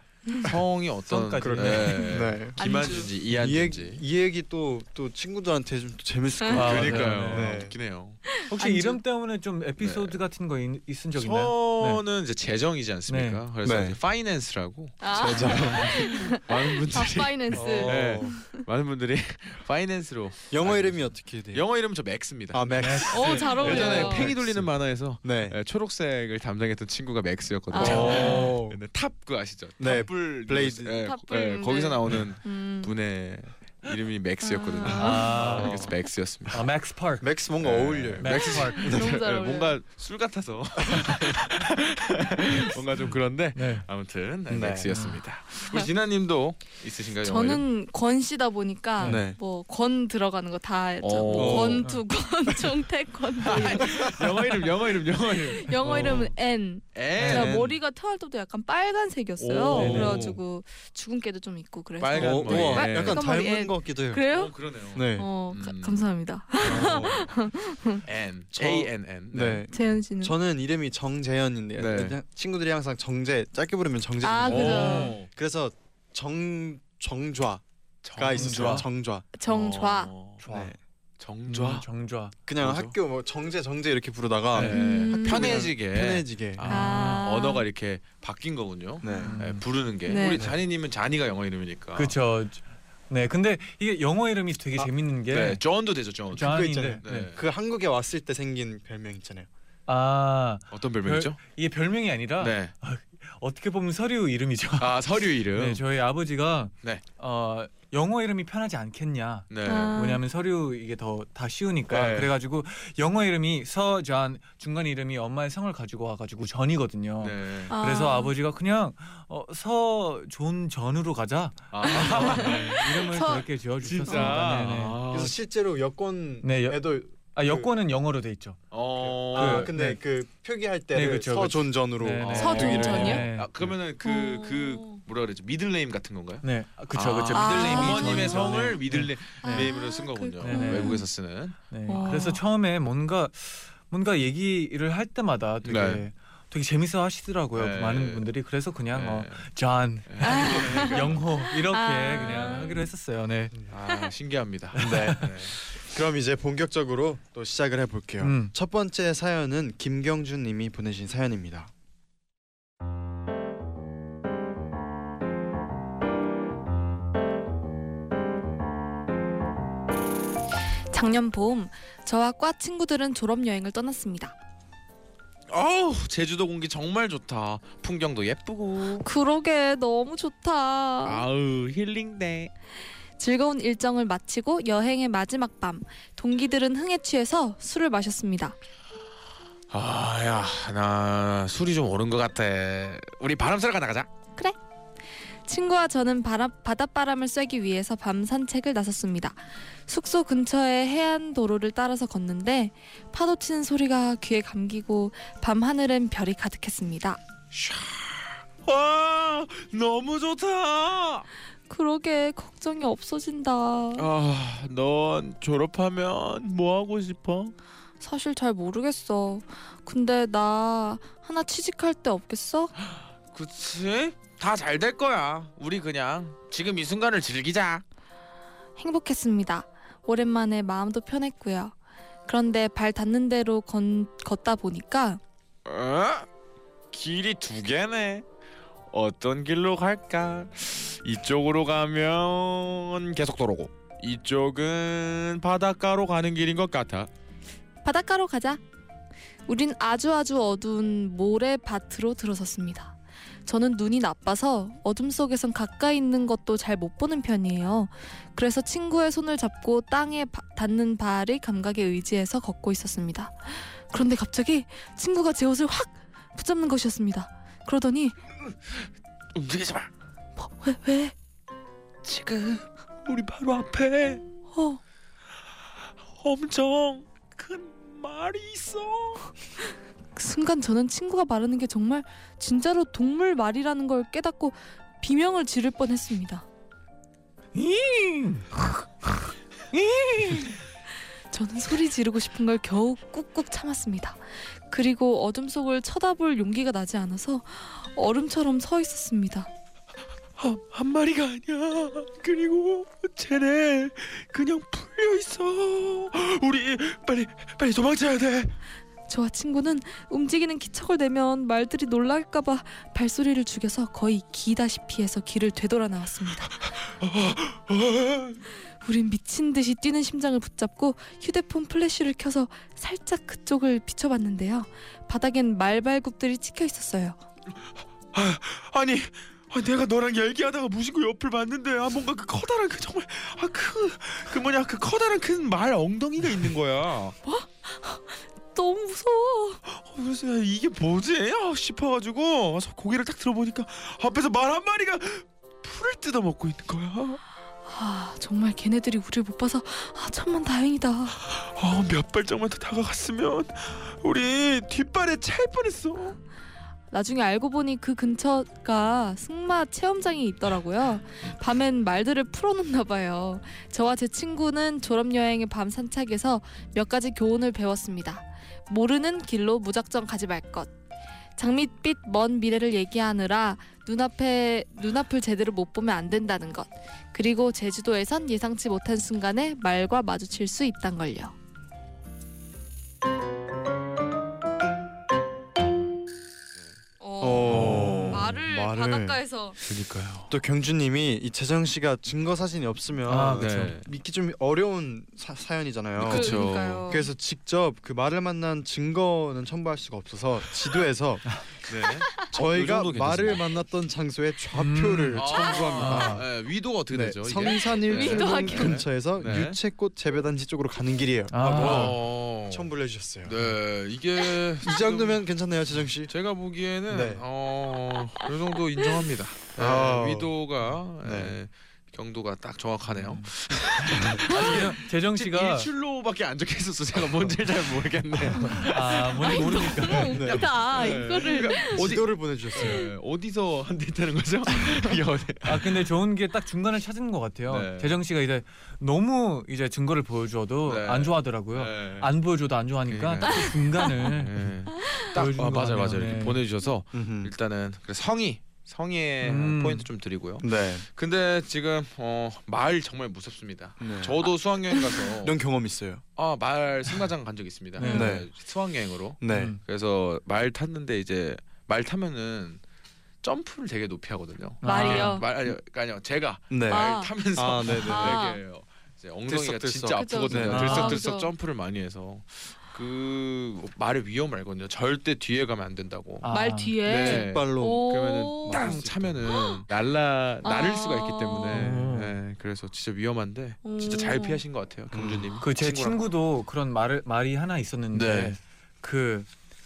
성이 어떤 성까지. 네. 네. 김한주인지 이 얘기, 이한주인지 이 얘기 또, 또 친구들한테 좀 재밌을 것 아, 같아요. 그러니까요. 네. 웃기네요. 혹시 안주. 이름 때문에 좀 에피소드 같은 거 있, 있은 적 있나요? 저는 이제 재정이지 않습니까? 그래서 네. 이제 파이낸스라고 아, 많은 밥 분들이 파이낸스. 네. 많은 분들이 파이낸스로 영어 이름이 어떻게 돼요? 영어 이름 저 맥스입니다. 아, 맥스. 오, 잘 어울려요. 음, 예전에 맥스. 팽이 돌리는 만화에서 네. 예, 초록색을 담당했던 친구가 맥스였거든요. 네, 아. 오. 근데 탑그 아시죠? 네, 탑불 블레이드. 예, 탑불, 예, 네. 거기서 나오는 음. 분의 이름이 맥스였거든요. 아. 그래서 맥스였습니다. 아, 맥스 파크. 맥스 뭔가 네. 어울려요. 맥스 파크. 너무 잘 예, 어울려요. 뭔가 술 같아서 뭔가 좀 그런데 네. 아무튼 네. 맥스였습니다. 우리 진아님도 있으신가요? 영화 이름? 저는 권 씨다 보니까 네. 뭐 권 들어가는 거 다 했죠. 어. 뭐 권투, 권총태, 권도 영어 이름 영어 이름 영어 이름. 영어 어. 이름은 N. 에 제가 N. 머리가 태어날 때도 약간 빨간색이었어요. 네. 오. 네네. 그래가지고 주근깨도 좀 있고 그래서. 빨간 어, 머리. 우와, 네. 약간 빨간 머리 닮은 앤. 것 같기도 해요. 그래요? 어, 그러네요. 네. 어 가- 음. 감사합니다. N 저- J N N. 네. 재현 씨는 저는 이름이 정재현인데요. 네. 그냥 친구들이 항상 정재 짧게 부르면 정재. 아, 그죠. 오. 그래서 정 정좌가 정좌. 있어요. 정좌. 정좌. 어, 좋아. 네. 정좌. 음, 정좌. 그냥 뭐죠? 학교 뭐 정재 정재 이렇게 부르다가 네. 음. 편해지게. 편해지게. 아, 아. 언어가 이렇게 바뀐 거군요. 네. 네, 음. 부르는 게 네. 우리 자니님은 자니가 영어 이름이니까. 그렇죠. 네, 근데 이게 영어 이름이 되게 아, 재밌는 게 네, 존도 되죠, 존. 그거 존인데 있잖아요. 네. 네. 그 한국에 왔을 때 생긴 별명 있잖아요. 아 어떤 별명이죠? 이게 별명이 아니라 네. 어떻게 보면 서류 이름이죠. 아 서류 이름. 네, 저희 아버지가 네. 어, 영어 이름이 편하지 않겠냐. 네. 아. 왜냐하면 서류 이게 더 다 쉬우니까 네. 그래가지고 영어 이름이 서전 중간 이름이 엄마의 성을 가지고 와가지고 전이거든요. 네. 아. 그래서 아버지가 그냥 어, 서존 전으로 가자 아. 이름을 서- 그렇게 지어주셨습니다. 진짜. 네네. 아. 그래서 실제로 여권에도 네, 여, 아, 여권은 영어로 돼 있죠. 어. 아 그- 근데 네. 그 표기할 네, 때를 그쵸, 서존전으로 네, 네. 표기를 서존전이요? 해요. 네. 아, 그러면은 그 그 뭐라 그러지? 미들네임 같은 건가요? 네, 아, 그쵸, 그쵸. 아. 미들네임이 전이죠. 어머님의 성을 네. 미들네임으로 쓴 거군요. 네, 네. 외국에서 쓰는. 네. 와. 그래서 처음에 뭔가 뭔가 얘기를 할 때마다 되게 네. 되게 재밌어 하시더라고요. 네. 많은 분들이 그래서 그냥 네. 어, 존, 영호 이렇게 아. 그냥 하기로 했었어요. 네. 아 신기합니다. 네. 네. 그럼 이제 본격적으로 또 시작을 해볼게요. 음. 첫 번째 사연은 김경준님이 보내신 사연입니다. 작년 봄 저와 과 친구들은 졸업 여행을 떠났습니다. 어우 제주도 공기 정말 좋다. 풍경도 예쁘고. 그러게 너무 좋다. 아우 힐링돼. 즐거운 일정을 마치고 여행의 마지막 밤 동기들은 흥에 취해서 술을 마셨습니다. 아야 나 술이 좀 오른 것 같아. 우리 바람 쐬러 가나 가자. 친구와 저는 바람, 바닷바람을 쐬기 위해서 밤 산책을 나섰습니다. 숙소 근처의 해안 도로를 따라서 걷는데 파도 치는 소리가 귀에 감기고 밤 하늘엔 별이 가득했습니다. 와 너무 좋다. 그러게 걱정이 없어진다. 아, 아넌 졸업하면 뭐 하고 싶어? 사실 잘 모르겠어. 근데 나 하나 취직할 데 없겠어? 그치? 다 잘 될 거야. 우리 그냥 지금 이 순간을 즐기자. 행복했습니다. 오랜만에 마음도 편했고요. 그런데 발 닿는 대로 건, 걷다 보니까 어? 길이 두 개네. 어떤 길로 갈까? 이쪽으로 가면 계속도로고 이쪽은 바닷가로 가는 길인 것 같아. 바닷가로 가자. 우린 아주 아주 어두운 모래밭으로 들어섰습니다. 저는 눈이 나빠서 어둠 속에선 가까이 있는 것도 잘 못 보는 편이에요. 그래서 친구의 손을 잡고 땅에 바- 닿는 발의 감각에 의지해서 걷고 있었습니다. 그런데 갑자기 친구가 제 옷을 확 붙잡는 것이었습니다. 그러더니 움직이지 마. 뭐, 왜, 왜? 지금 우리 바로 앞에 어, 엄청 큰 말이 있어. 그 순간 저는 친구가 말하는 게 정말 진짜로 동물 말이라는 걸 깨닫고 비명을 지를 뻔했습니다. 음. 저는 소리 지르고 싶은 걸 겨우 꾹꾹 참았습니다. 그리고 어둠 속을 쳐다볼 용기가 나지 않아서 얼음처럼 서 있었습니다. 한, 한 마리가 아니야. 그리고 쟤네 그냥 풀려 있어. 우리 빨리 빨리 도망쳐야 돼. 저와 친구는 움직이는 기척을 내면 말들이 놀랄까봐 발소리를 죽여서 거의 기다시피 해서 길을 되돌아 나왔습니다. 어? 우린 미친 듯이 뛰는 심장을 붙잡고 휴대폰 플래시를 켜서 살짝 그쪽을 비춰봤는데요. 바닥엔 말발굽들이 찍혀 있었어요. 아니 아, 내가 너랑 얘기하다가 무심코 옆을 봤는데 아 뭔가 그 커다란 그 정말 아그그 뭐냐 그 커다란 큰 말 엉덩이가 있는 거야. 너무 무서워. 어, 그래서 야, 이게 뭐지? 아, 싶어가지고 아, 와서 고개를 딱 들어보니까 앞에서 말 한 마리가 풀을 뜯어 먹고 있는 거야. 아 정말 걔네들이 우리를 못 봐서 아 천만 다행이다. 아, 몇 발짝만 더 다가갔으면 우리 뒷발에 찰 뻔했어. 나중에 알고 보니 그 근처가 승마 체험장이 있더라고요. 밤엔 말들을 풀어놓나 봐요. 저와 제 친구는 졸업여행의 밤 산책에서 몇 가지 교훈을 배웠습니다. 모르는 길로 무작정 가지 말 것. 장밋빛 먼 미래를 얘기하느라 눈앞에 눈앞을 제대로 못 보면 안 된다는 것. 그리고 제주도에선 예상치 못한 순간에 말과 마주칠 수 있단 걸요. 어, 말을, 바닷가에서 그니까요. 또 경주님이 이 재정 씨가 증거 사진이 없으면 아, 그쵸. 좀 믿기 좀 어려운 사, 사연이잖아요. 그쵸. 그러니까요. 그렇죠. 그래서 직접 그 말을 만난 증거는 첨부할 수가 없어서 지도에서 네. 저희가 정도 괜찮습니다. 말을 만났던 장소의 좌표를 음. 첨부합니다. 위도가 어떻게 네, 성산일 이게? 출봉 위도하게. 근처에서 네. 유채꽃 재배단지 쪽으로 가는 길이에요. 아. 라고 첨부를 해주셨어요. 어. 네, 이게 아. 이 정도면 괜찮나요, 재정 씨? 제가 보기에는 네. 어, 이 정도 인정합니다. 예, 아. 위도가 예, 네. 경도가 딱 정확하네요. 아, 그냥 아, 재정 씨가 일출로밖에 안 적혀 있었어. 제가 뭔지 잘 모르겠네요. 아 뭔지 그러니까. 모르니까 너무 네. 웃기다. 아, 이거를 지도를 보내주셨어요. 예, 그러니까 어디서 한대 있다는 거죠? 연애. 아 근데 좋은 게 딱 중간을 찾은 것 같아요. 네. 재정 씨가 이제 너무 이제 증거를 보여줘도 네. 안 좋아하더라고요. 예. 안 보여줘도 안 좋아하니까 그러니까요. 딱그 중간을 예. 딱 보여준 거 아, 맞아요, 같네요. 맞아요. 이렇게 네. 보내주셔서 음흠. 일단은 그래, 성의, 성의에 음. 포인트 좀 드리고요. 네. 근데 지금 어, 말 정말 무섭습니다. 네. 저도 수학여행 가서 이런 경험 있어요. 아, 말 승마장 간 적 있습니다. 네. 네. 수학여행으로. 네. 음. 그래서 말 탔는데 이제 말 타면은 점프를 되게 높이 하거든요. 네. 네, 말이요. 말 아니요, 아니요 제가 네. 아. 말 타면서 아, 네, 네. 아. 되게 이제 엉덩이가 들썩들썩. 진짜 그쵸, 아프거든요. 그쵸. 들썩들썩 아, 그죠. 점프를 많이 해서 그 말의 위험을 알거든요. 절대 뒤에 가면 안 된다고. 아. 말 뒤에 네. 발로. 오. 그러면은 땅 차면은 날라 날을 아. 수가 있기 때문에 음. 네, 그래서 진짜 위험한데 진짜 잘 음. 오. 피하신 것 같아요 경주님. 그 제 친구도 그런 말을 말이 하나 있었는데 네. 그